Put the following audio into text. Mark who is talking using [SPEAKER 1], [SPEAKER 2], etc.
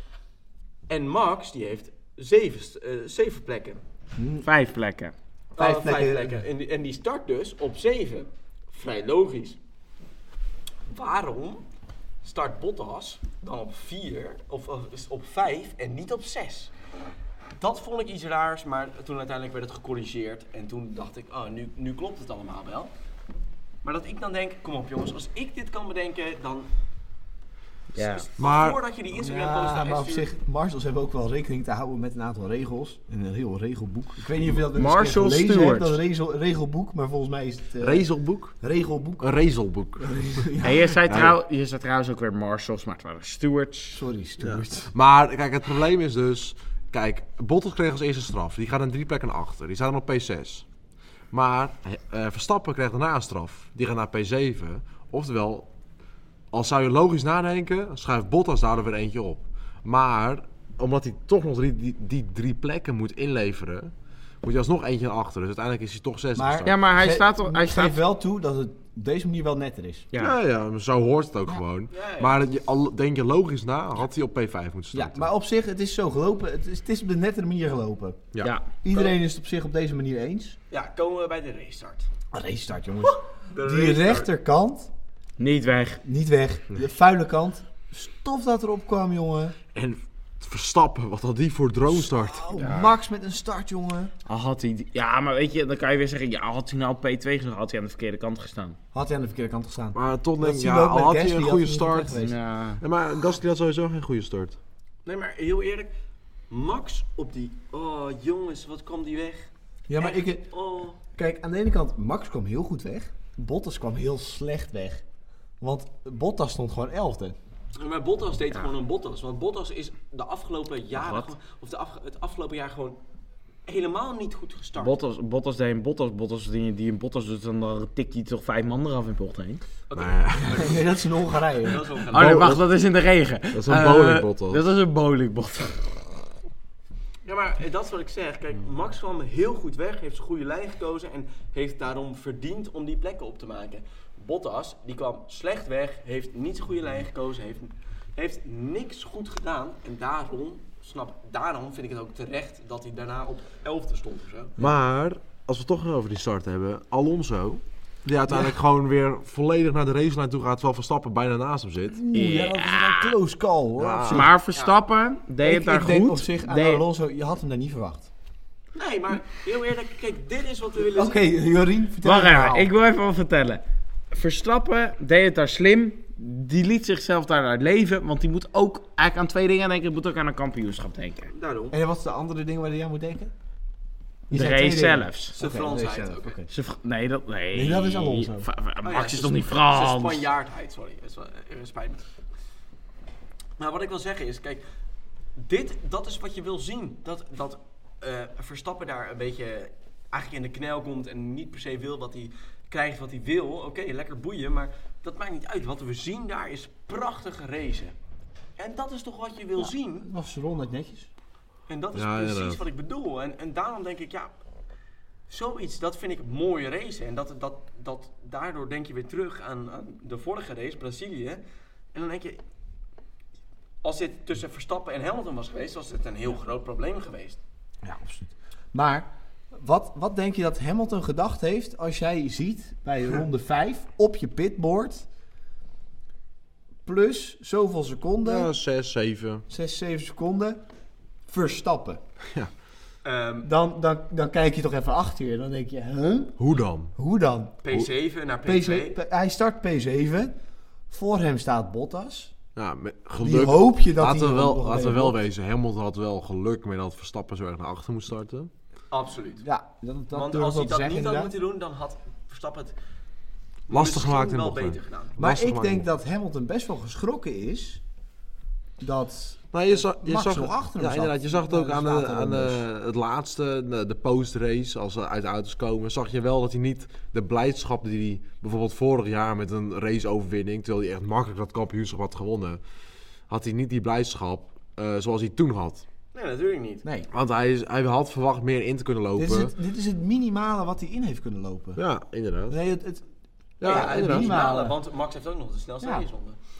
[SPEAKER 1] En Max, die heeft zeven, st- eh, zeven plekken.
[SPEAKER 2] Vijf plekken.
[SPEAKER 3] Vijf
[SPEAKER 1] Oh,
[SPEAKER 3] plekken.
[SPEAKER 1] En, die, en die start dus op 7. Vrij logisch. Waarom start Bottas dan op 4 of, of is op 5 en niet op 6? Dat vond ik iets raars, maar toen uiteindelijk werd het gecorrigeerd. En toen dacht ik, oh, nu, nu klopt het allemaal wel. Maar dat ik dan denk, kom op jongens, als ik dit kan bedenken, dan...
[SPEAKER 2] Ja.
[SPEAKER 4] Maar-
[SPEAKER 1] Voordat je die Instagram post
[SPEAKER 3] Ja,
[SPEAKER 1] daar
[SPEAKER 3] maar op zich, Marshals hebben ook wel rekening te houden met een aantal regels. En een heel regelboek. Ik weet niet of je dat wel eens een keer
[SPEAKER 2] Marshall
[SPEAKER 3] gelezen
[SPEAKER 2] Stewart.
[SPEAKER 3] hebt, dat regel, regelboek. Maar volgens mij is het eh,
[SPEAKER 4] Rezelboek?
[SPEAKER 3] regelboek.
[SPEAKER 4] Een rezelboek.
[SPEAKER 2] En je, zei trouw, je zei trouwens ook weer Marshals, maar het waren Stewards.
[SPEAKER 3] Sorry, Stewart.
[SPEAKER 4] Maar kijk, het probleem is dus... Kijk, Bottas kreeg als eerste straf. Die gaat een drie plekken achter. Die staat dan op P6. Maar eh, Verstappen kreeg daarna een straf. Die gaat naar P7. Oftewel, als zou je logisch nadenken, schuift Bottas daar weer eentje op. Maar omdat hij toch nog drie, die, die drie plekken moet inleveren, moet je alsnog eentje naar achter. Dus uiteindelijk is hij toch zes.
[SPEAKER 3] Maar-
[SPEAKER 2] Ja, maar hij
[SPEAKER 3] Ge-
[SPEAKER 2] staat al... Hij
[SPEAKER 3] Ik geef
[SPEAKER 2] staat,
[SPEAKER 3] wel toe dat het op deze manier wel netter is.
[SPEAKER 2] ja.
[SPEAKER 4] Ja, ja, maar zo hoort het ook gewoon.
[SPEAKER 1] Ja, ja.
[SPEAKER 4] Maar je, al, denk je logisch na, had hij op P5 moeten
[SPEAKER 3] Ja,
[SPEAKER 4] starten.
[SPEAKER 3] maar op zich, het is zo gelopen. Het is, het is op de nettere manier gelopen.
[SPEAKER 4] Ja.
[SPEAKER 2] ja.
[SPEAKER 3] Iedereen is het op zich op deze manier eens.
[SPEAKER 1] Ja, komen we bij de restart.
[SPEAKER 3] Een race start, jongens. Die rechterkant,
[SPEAKER 2] Niet weg.
[SPEAKER 3] niet weg. De vuile kant. Stof dat erop kwam, jongen.
[SPEAKER 4] En Verstappen, wat had die voor drone start?
[SPEAKER 3] Oh, Max met een start, jongen.
[SPEAKER 2] Al had hij... die- Ja, maar weet je, dan kan je weer zeggen... Ja, had hij nou op P2 gezien, had hij aan de verkeerde kant gestaan.
[SPEAKER 3] Had hij aan de verkeerde kant gestaan.
[SPEAKER 4] Maar toch
[SPEAKER 3] Dat
[SPEAKER 4] denk ik,
[SPEAKER 3] zien we
[SPEAKER 4] ja,
[SPEAKER 3] ook met
[SPEAKER 4] al had
[SPEAKER 3] Gasly,
[SPEAKER 4] hij een
[SPEAKER 3] had
[SPEAKER 4] goede
[SPEAKER 3] hij niet weg
[SPEAKER 4] start.
[SPEAKER 3] geweest.
[SPEAKER 2] Ja.
[SPEAKER 4] Ja, maar Gasly had sowieso geen goede start.
[SPEAKER 1] Nee, maar heel eerlijk. Max op die... Oh, jongens, wat kwam die weg.
[SPEAKER 3] Ja, maar
[SPEAKER 1] Echt,
[SPEAKER 3] ik,
[SPEAKER 1] Oh.
[SPEAKER 3] Kijk, aan de ene kant, Max kwam heel goed weg. Bottas kwam heel slecht weg. Want Bottas stond gewoon elfde.
[SPEAKER 1] Maar Bottas deed gewoon een Bottas. Want Bottas is de afgelopen jaren...
[SPEAKER 2] wat?
[SPEAKER 1] gewoon- Of de afge- het afgelopen jaar gewoon helemaal niet goed gestart.
[SPEAKER 2] Bottas, Bottas deed een Bottas, Bottas die, die een Bottas doet, dan- dan tikt hij toch vijf man eraf in bocht heen.
[SPEAKER 1] Oké,
[SPEAKER 3] nee, dat is een Hongarije.
[SPEAKER 1] dat is wel
[SPEAKER 2] Oh nee,
[SPEAKER 4] Bo-
[SPEAKER 2] wacht, dat is in de regen.
[SPEAKER 4] Dat is een
[SPEAKER 2] Eh,
[SPEAKER 4] bowlingbottas.
[SPEAKER 2] Dat is een bowlingbottas.
[SPEAKER 1] Ja, maar eh, dat is wat ik zeg. Kijk, Max kwam heel goed weg, heeft zijn goede lijn gekozen en heeft daarom verdiend om die plekken op te maken. Bottas, die kwam slecht weg, heeft niet zijn goede lijn gekozen, heeft, heeft niks goed gedaan. En daarom, snap, daarom vind ik het ook terecht dat hij daarna op 11 stond of zo.
[SPEAKER 4] Maar, als we het toch nog over die start hebben, Alonso, die uiteindelijk gewoon weer volledig naar de racelijn toe gaat, terwijl Verstappen bijna naast hem zit.
[SPEAKER 3] Oeh, ja, dat was een close call hoor.
[SPEAKER 4] Ja.
[SPEAKER 3] Op zich.
[SPEAKER 2] Maar Verstappen deed
[SPEAKER 3] Ik-
[SPEAKER 2] het daar
[SPEAKER 3] ik
[SPEAKER 2] goed.
[SPEAKER 3] denk op zich aan
[SPEAKER 2] Deed-
[SPEAKER 3] Alonso, je had hem daar niet verwacht.
[SPEAKER 1] Nee, maar heel eerlijk, kijk, dit is wat we willen
[SPEAKER 3] Oké, Jorien, vertel
[SPEAKER 2] Wacht
[SPEAKER 3] je
[SPEAKER 2] even,
[SPEAKER 3] verhaal.
[SPEAKER 2] ik wil even wat vertellen. Verstappen deed het daar slim. Die liet zichzelf daaruit leven, want die moet ook eigenlijk aan twee dingen denken. Die moet ook aan een kampioenschap denken.
[SPEAKER 1] zien. Daarom.
[SPEAKER 3] En wat is de andere ding waar je aan moet denken? Je
[SPEAKER 2] De
[SPEAKER 3] zei twee
[SPEAKER 2] race
[SPEAKER 3] dingen.
[SPEAKER 2] zelfs.
[SPEAKER 1] Zijn
[SPEAKER 3] Oké, de race
[SPEAKER 1] Fransheid
[SPEAKER 3] zelf,
[SPEAKER 1] ook.
[SPEAKER 3] oké.
[SPEAKER 2] Ze vra- nee, dat, nee.
[SPEAKER 3] Nee, dat is Alonso.
[SPEAKER 2] Va- va-
[SPEAKER 1] Oh
[SPEAKER 2] Max
[SPEAKER 1] ja,
[SPEAKER 2] is
[SPEAKER 1] zijn
[SPEAKER 2] toch niet
[SPEAKER 1] Sp-
[SPEAKER 2] Frans?
[SPEAKER 1] zijn Spanjaardheid, sorry. Dat is wel, eh, spijt me. Maar wat ik wil zeggen is, kijk, dit, dat is wat je wil zien. Dat, dat eh, Verstappen daar een beetje eigenlijk in de knel komt en niet per se wil wat hij krijgt wat hij wil. Oké, lekker boeien, maar dat maakt niet uit. Wat we zien daar is prachtige racen. En dat is toch wat je wil zien?
[SPEAKER 3] Dat was ronduit netjes.
[SPEAKER 1] En dat is
[SPEAKER 4] Ja,
[SPEAKER 1] precies
[SPEAKER 4] inderdaad.
[SPEAKER 1] wat ik bedoel. En, en daarom denk ik, ja, zoiets, dat vind ik mooie race. En dat, dat, dat, daardoor denk je weer terug aan, aan de vorige race, Brazilië. En dan denk je, als dit tussen Verstappen en Hamilton was geweest, was het een heel groot probleem geweest.
[SPEAKER 3] Ja, absoluut. Maar wat, wat denk je dat Hamilton gedacht heeft als jij ziet bij ronde 5 op je pitboard plus zoveel seconden,
[SPEAKER 4] Ja, 6, 7.
[SPEAKER 3] 6, 7 seconden, verstappen?
[SPEAKER 1] Ehm,
[SPEAKER 3] Dan, dan, dan kijk je toch even achter je. Dan denk je, huh?
[SPEAKER 4] Hoe dan?
[SPEAKER 3] Hoe dan?
[SPEAKER 1] P7 naar P2.
[SPEAKER 3] P7 hij start P7. Voor hem staat Bottas.
[SPEAKER 4] Ja, met geluk.
[SPEAKER 3] Die hoop je dat
[SPEAKER 4] laten
[SPEAKER 3] hij
[SPEAKER 4] we
[SPEAKER 3] nog
[SPEAKER 4] wel,
[SPEAKER 3] nog
[SPEAKER 4] laten we
[SPEAKER 3] even
[SPEAKER 4] wel
[SPEAKER 3] op-
[SPEAKER 4] wezen, Hamilton had wel geluk met dat Verstappen zo erg naar achter moest starten.
[SPEAKER 1] Absoluut.
[SPEAKER 3] Ja, dat, dat
[SPEAKER 1] Want
[SPEAKER 3] durf ik
[SPEAKER 1] als
[SPEAKER 3] wel
[SPEAKER 1] hij
[SPEAKER 3] te
[SPEAKER 1] dat
[SPEAKER 3] zeggen
[SPEAKER 1] niet had
[SPEAKER 3] inderdaad.
[SPEAKER 1] moeten doen, dan had Verstappen het
[SPEAKER 4] Lastig gemaakt in
[SPEAKER 1] misschien wel
[SPEAKER 4] bochten.
[SPEAKER 1] beter gedaan.
[SPEAKER 3] Maar
[SPEAKER 4] Lastig
[SPEAKER 3] ik
[SPEAKER 4] gemaakt in
[SPEAKER 3] denk dat Hamilton best wel geschrokken is dat
[SPEAKER 4] Nou, je, za- je
[SPEAKER 3] Eh, Max
[SPEAKER 4] zag
[SPEAKER 3] zo
[SPEAKER 4] het,
[SPEAKER 3] achter hem
[SPEAKER 4] ja,
[SPEAKER 3] zat.
[SPEAKER 4] inderdaad, je zag het
[SPEAKER 3] Ja,
[SPEAKER 4] ook
[SPEAKER 3] dus
[SPEAKER 4] aan, de,
[SPEAKER 3] later
[SPEAKER 4] aan
[SPEAKER 3] dan dus.
[SPEAKER 4] de- het laatste, de, de post-race, als ze uit de auto's komen, zag je wel dat hij niet de blijdschap die hij bijvoorbeeld vorig jaar met een raceoverwinning, terwijl hij echt makkelijk dat kampioenschap had gewonnen, had hij niet die blijdschap eh, zoals hij toen had.
[SPEAKER 1] Nee, natuurlijk niet.
[SPEAKER 3] Nee.
[SPEAKER 4] Want hij, is, hij had verwacht meer in te kunnen lopen.
[SPEAKER 3] Dit is, het, dit is het minimale wat hij in heeft kunnen lopen.
[SPEAKER 4] Ja, inderdaad.
[SPEAKER 3] Nee, het, het,
[SPEAKER 4] Ja,
[SPEAKER 3] Ja,
[SPEAKER 1] het
[SPEAKER 4] inderdaad.
[SPEAKER 3] minimaal.
[SPEAKER 1] minimale, want Max heeft ook nog de snelste
[SPEAKER 3] Ja.
[SPEAKER 1] raceronde.